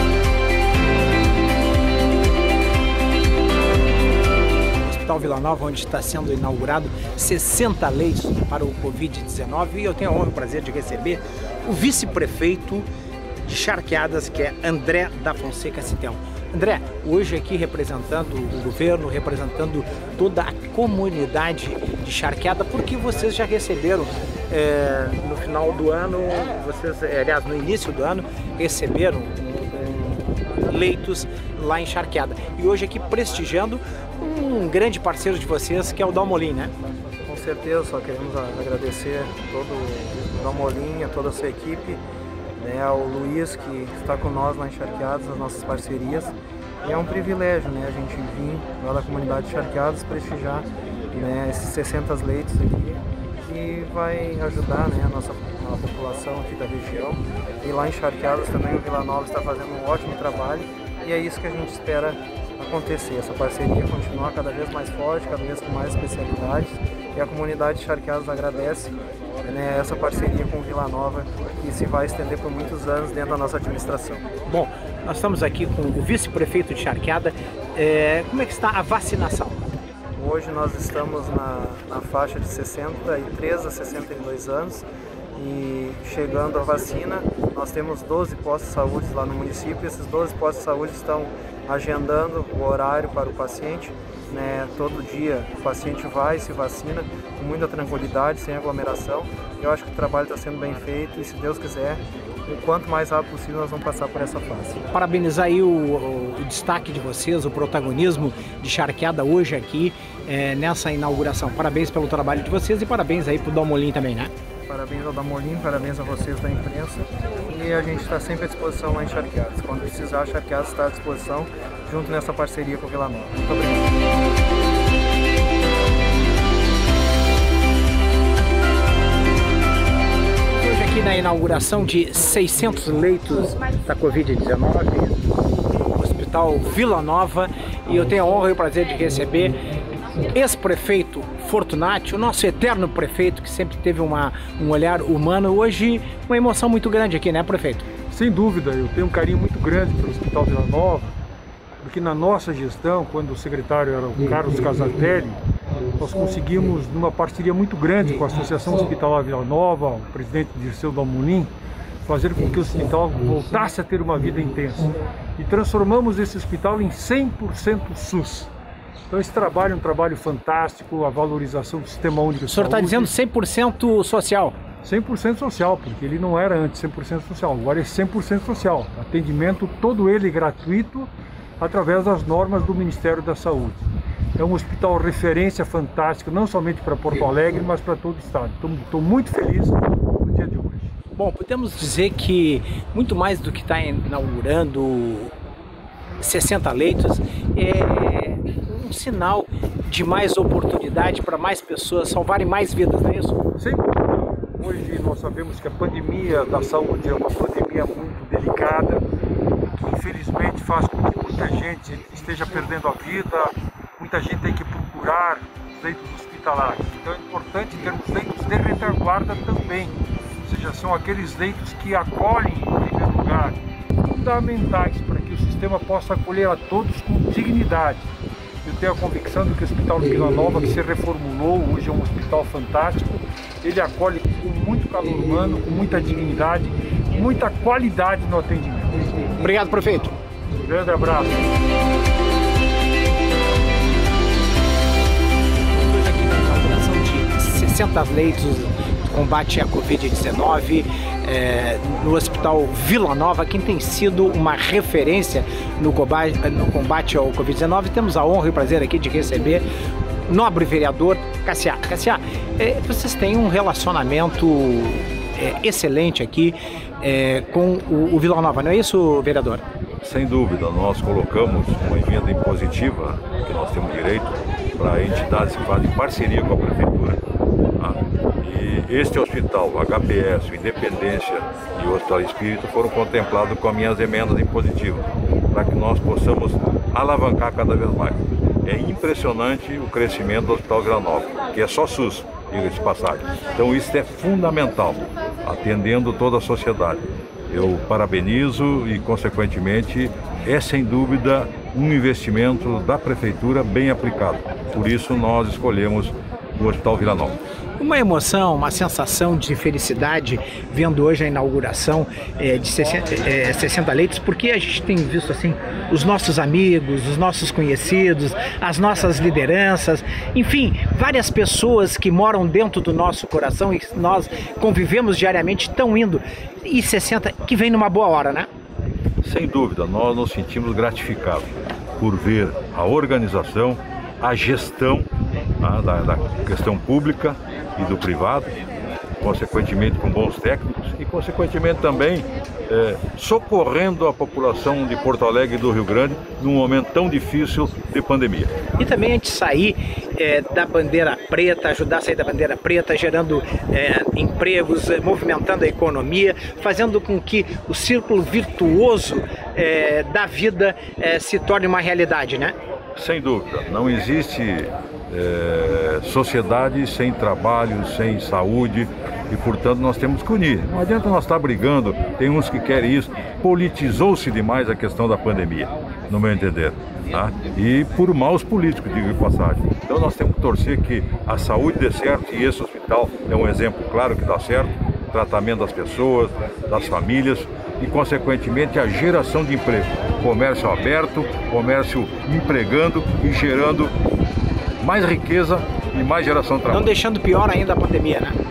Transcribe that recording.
Hospital Vila Nova, onde está sendo inaugurado 60 leitos para o Covid-19 e eu tenho a honra e o prazer de receber o vice-prefeito de Charqueadas, que é André da Fonseca Citel. André, hoje aqui representando o governo, representando toda a comunidade de Charqueada, porque vocês já receberam é, no final do ano, vocês, é, aliás, no início do ano, receberam leitos lá em Charqueada. E hoje aqui prestigiando um grande parceiro de vocês, que é o Dalmolin, né? Com certeza, só queremos agradecer todo o Dalmolin, a toda a sua equipe, né, ao Luiz que está com nós lá em Charqueados, nas nossas parcerias. E é um privilégio né, a gente vir lá da comunidade de Charqueados prestigiar né, esses 60 leitos aqui que vai ajudar né, a nossa a população aqui da região. E lá em Charqueados também o Vila Nova está fazendo um ótimo trabalho e é isso que a gente espera acontecer, essa parceria continuar cada vez mais forte, cada vez com mais especialidades e a comunidade de Charqueados agradece né, essa parceria com Vila Nova que se vai estender por muitos anos dentro da nossa administração. Bom, nós estamos aqui com o vice-prefeito de Charqueada. É, como é que está a vacinação? Hoje nós estamos na, na faixa de 63 a 62 anos e chegando a vacina, nós temos 12 postos de saúde lá no município. Esses 12 postos de saúde estão agendando o horário para o paciente. Né, todo dia o paciente vai se vacina com muita tranquilidade, sem aglomeração. Eu acho que o trabalho está sendo bem feito e se Deus quiser, o quanto mais rápido possível nós vamos passar por essa fase. Parabenizar aí o, o, o destaque de vocês, o protagonismo de Charqueada hoje aqui é, nessa inauguração. Parabéns pelo trabalho de vocês e parabéns aí para o Dalmolin também, né? Parabéns ao Damolin, parabéns a vocês da imprensa e a gente está sempre à disposição lá em Charqueadas. Quando precisar, Charqueadas está à disposição junto nessa parceria com a Vila Nova. Muito obrigado. Aqui na inauguração de 600 leitos da Covid-19, no Hospital Vila Nova, e eu tenho a honra e o prazer de receber ex-prefeito Fortunati, o nosso eterno prefeito que sempre teve uma, um olhar humano. Hoje, uma emoção muito grande aqui, né, prefeito? Sem dúvida, eu tenho um carinho muito grande pelo Hospital Vila Nova, porque na nossa gestão, quando o secretário era o Carlos Casatelli, nós conseguimos, numa parceria muito grande com a Associação Hospitalar Vila Nova, o presidente Dirceu Dalmolin, fazer com que o hospital voltasse a ter uma vida intensa. E transformamos esse hospital em 100% SUS. Então esse trabalho é um trabalho fantástico, a valorização do sistema único de O senhor está dizendo 100% social? 100% social, porque ele não era antes 100% social, agora é 100% social. Atendimento todo ele gratuito através das normas do Ministério da Saúde. É um hospital referência fantástico, não somente para Porto Alegre, mas para todo o estado. Estou muito feliz no dia de hoje. Bom, podemos dizer que muito mais do que está inaugurando 60 leitos é um sinal de mais oportunidade para mais pessoas salvarem mais vidas, não é isso? Sem dúvida. Hoje nós sabemos que a pandemia da saúde é uma pandemia muito delicada, que infelizmente faz com que muita gente esteja perdendo a vida, muita gente tem que procurar leitos hospitalares. Então é importante termos leitos de retaguarda também, ou seja, são aqueles leitos que acolhem em primeiro lugar, fundamentais para que o sistema possa acolher a todos com dignidade. Eu tenho a convicção de que o Hospital de Vila Nova, que se reformulou, hoje é um hospital fantástico, ele acolhe com muito calor humano, com muita dignidade, muita qualidade no atendimento. Obrigado, prefeito. Um grande abraço. Hoje aqui na inauguração de 60 leitos de combate à Covid-19 é, no Hospital Vila Nova, quem tem sido uma referência no combate, no combate ao Covid-19. Temos a honra e o prazer aqui de receber nobre vereador Cassiá. Cassiá, é, vocês têm um relacionamento é, excelente aqui é, com o, o Vila Nova, não é isso, vereador? Sem dúvida, nós colocamos uma emenda impositiva, que nós temos direito, para entidades que fazem parceria com a Prefeitura. Este hospital, HPS, Independência e o Hospital Espírito foram contemplados com as minhas emendas impositivas, para que nós possamos alavancar cada vez mais. É impressionante o crescimento do Hospital Vila Nova, que é só SUS, diga-se passagem. Então isso é fundamental, atendendo toda a sociedade. Eu parabenizo e, consequentemente, é sem dúvida um investimento da Prefeitura bem aplicado. Por isso, nós escolhemos o Hospital Vila Nova. Uma emoção, uma sensação de felicidade vendo hoje a inauguração eh, de 60, eh, 60 leitos, porque a gente tem visto assim os nossos amigos, os nossos conhecidos, as nossas lideranças, enfim, várias pessoas que moram dentro do nosso coração e nós convivemos diariamente estão indo. E 60 que vem numa boa hora, né? Sem dúvida, nós nos sentimos gratificados por ver a organização, a gestão tá, da, da questão pública e do privado, consequentemente com bons técnicos e, consequentemente, também eh, socorrendo a população de Porto Alegre e do Rio Grande num momento tão difícil de pandemia. E também a gente sair eh, da bandeira preta, ajudar a sair da bandeira preta, gerando eh, empregos, eh, movimentando a economia, fazendo com que o círculo virtuoso eh, da vida eh, se torne uma realidade, né? Sem dúvida, não existe eh, sociedade sem trabalho, sem saúde e, portanto, nós temos que unir. Não adianta nós estar brigando, tem uns que querem isso. Politizou-se demais a questão da pandemia, no meu entender. Tá? E por maus políticos, digo de passagem. Então nós temos que torcer que a saúde dê certo e esse hospital é um exemplo claro que dá certo. tratamento das pessoas, das famílias e, consequentemente, a geração de emprego. Comércio aberto, comércio empregando e gerando mais riqueza e mais geração de trabalho. Não deixando pior ainda a pandemia, né?